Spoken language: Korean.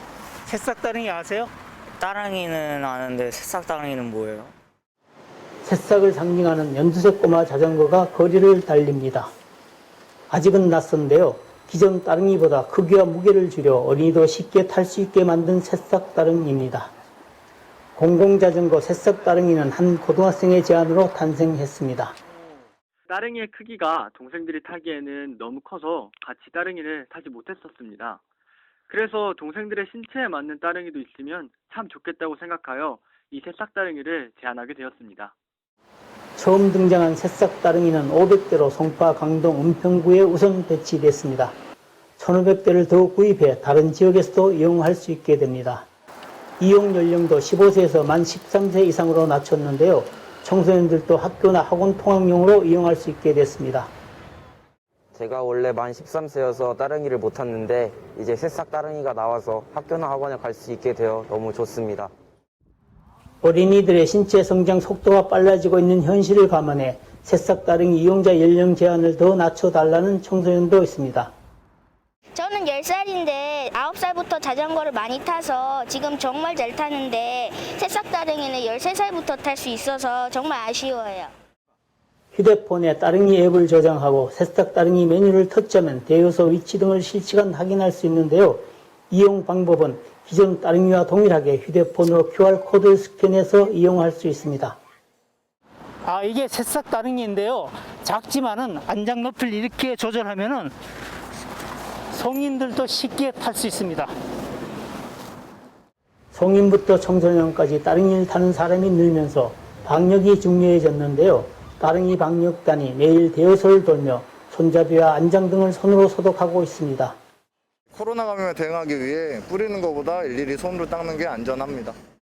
새싹 따릉이 아세요? 따릉이는 아는데 새싹 따릉이는 뭐예요? 새싹을 상징하는 연두색 꼬마 자전거가 거리를 달립니다. 아직은 낯선데요. 기존 따릉이보다 크기와 무게를 줄여 어린이도 쉽게 탈 수 있게 만든 새싹 따릉이입니다. 공공자전거 새싹 따릉이는 한 고등학생의 제안으로 탄생했습니다. 따릉이의 크기가 동생들이 타기에는 너무 커서 같이 따릉이를 타지 못했었습니다. 그래서 동생들의 신체에 맞는 따릉이도 있으면 참 좋겠다고 생각하여 이 새싹 따릉이를 제안하게 되었습니다. 처음 등장한 새싹 따릉이는 500대로 송파, 강동, 은평구에 우선 배치됐습니다. 1500대를 더 구입해 다른 지역에서도 이용할 수 있게 됩니다. 이용 연령도 15세에서 만 13세 이상으로 낮췄는데요. 청소년들도 학교나 학원 통학용으로 이용할 수 있게 됐습니다. 제가 원래 만 13세여서 따릉이를 못 탔는데 이제 새싹 따릉이가 나와서 학교나 학원에 갈 수 있게 되어 너무 좋습니다. 어린이들의 신체 성장 속도가 빨라지고 있는 현실을 감안해 새싹 따릉이 이용자 연령 제한을 더 낮춰달라는 청소년도 있습니다. 저는 10살인데 9살부터 자전거를 많이 타서 지금 정말 잘 타는데 새싹 따릉이는 13살부터 탈 수 있어서 정말 아쉬워요. 휴대폰에 따릉이 앱을 저장하고 새싹 따릉이 메뉴를 터치하면 대여소 위치 등을 실시간 확인할 수 있는데요. 이용 방법은 기존 따릉이와 동일하게 휴대폰으로 QR코드를 스캔해서 이용할 수 있습니다. 아 이게 새싹 따릉이인데요. 작지만은 안장 높이를 이렇게 조절하면은 성인들도 쉽게 탈 수 있습니다. 성인부터 청소년까지 따릉이를 타는 사람이 늘면서 방역이 중요해졌는데요. 따릉이 방역단이 매일 대여소를 돌며 손잡이와 안장 등을 손으로 소독하고 있습니다. 코로나 감염에 대응하기 위해 뿌리는 것보다 일일이 손으로 닦는 게 안전합니다.